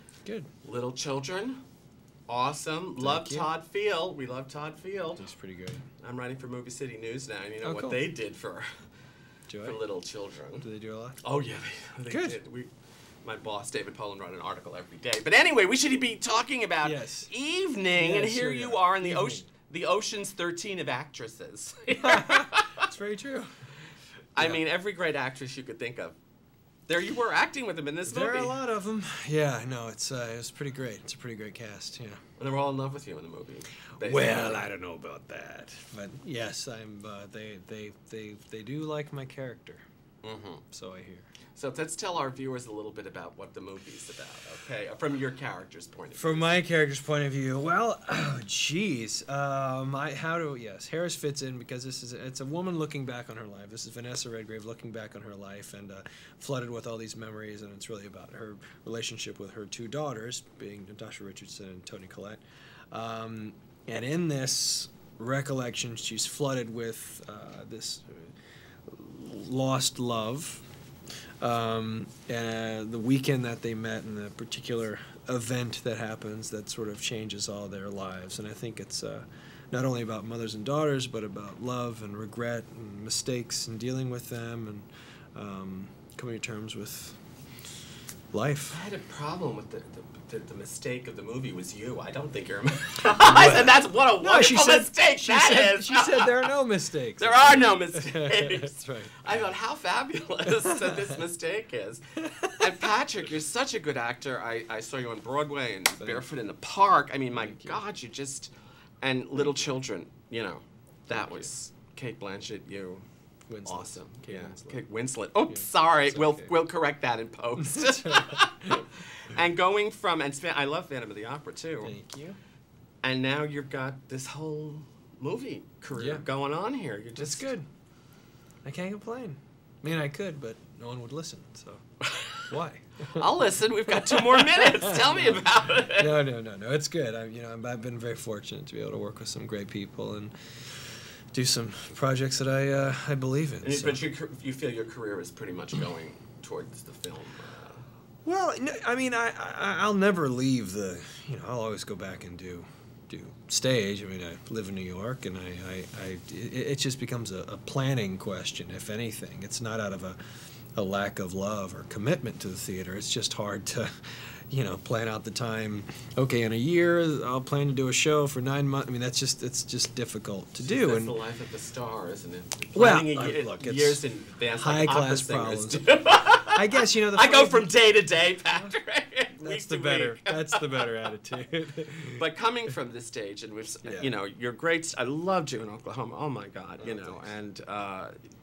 Good. Little Children, awesome. love you. Todd Field. We love Todd Field. That's pretty good. I'm writing for Movie City News now, and you know Oh, what cool. they did for, for little children. Do they do a lot? Oh yeah, they, they Good. did. We, my boss David Poland wrote an article every day. But anyway, we should be talking about Yes. evening, and here sure, you yeah. are in the ocean, the Ocean's 13 of actresses. That's very true. I Yeah. mean, every great actress you could think of. There you were acting with them in this There movie. are a lot of them. Yeah, no, it's uh, it's pretty great. It's a pretty great cast. Yeah. And they were all in love with you in the movie. Well, I don't know about that, but yes, I'm. Uh, they they they they do like my character, Mhm. so I hear. So let's tell our viewers a little bit about what the movie's about, okay? From your character's point of view. From my character's point of view, well, oh, jeez, um, I, how do yes, Harris fits in because this is it's a woman looking back on her life. This is Vanessa Redgrave looking back on her life and uh, flooded with all these memories, and it's really about her relationship with her two daughters, being Natasha Richardson and Toni Collette. Um, and in this recollection, she's flooded with uh, this lost love um, the weekend that they met and the particular event that happens that sort of changes all their lives. And I think it's uh, not only about mothers and daughters, but about love and regret and mistakes and dealing with them and um, coming to terms with life. I had a problem with the, the, the, the mistake of the movie was you. I don't think you're a I said that's what a wonderful she said, mistake she that said, is. she said there are no mistakes. There are no mistakes. That's right. I thought how fabulous that this mistake is. And Patrick, you're such a good actor. I, I saw you on Broadway and Barefoot in the Park. I mean, my Thank you. God, you just and Little Children. You know, that was Kate Blanchett. You. Winslet. Awesome. Kate yeah. Winslet. Kate Winslet. Oops, Yeah, sorry. it's We'll okay. we'll correct that in post. and going from and I love Phantom of the Opera too. Thank you. And now you've got this whole movie career Yeah. going on here. You're It's just good. I can't complain. I mean, I could, but no one would listen. So why? I'll listen. We've got two more minutes. Tell me about it. no, no, no, no. It's good. I, you know, I've been very fortunate to be able to work with some great people and do some projects that I uh, I believe in. And- so. But you, you feel your career is pretty much going towards the film. Uh, Well, no, I mean, I, I I'll never leave the. You know, I'll always go back and do do stage. I mean, I live in New York, and I, I, I it, it just becomes a, a planning question, if anything. It's not out of a a lack of love or commitment to the theater. It's just hard to. You know, plan out the time. Okay, in a year, I'll plan to do a show for nine months. I mean, that's just it's just difficult to do. that's and the life of the star, isn't it? Well, Planning a uh, look, it's years in advance, like high-class problems. I guess you know the. I go from day to day, Patrick. That's the better. That's the better attitude. But coming from this stage, and we've, Yeah. you know, you're great. I loved you in Oklahoma. Oh my God, you Oh, know, thanks. and uh,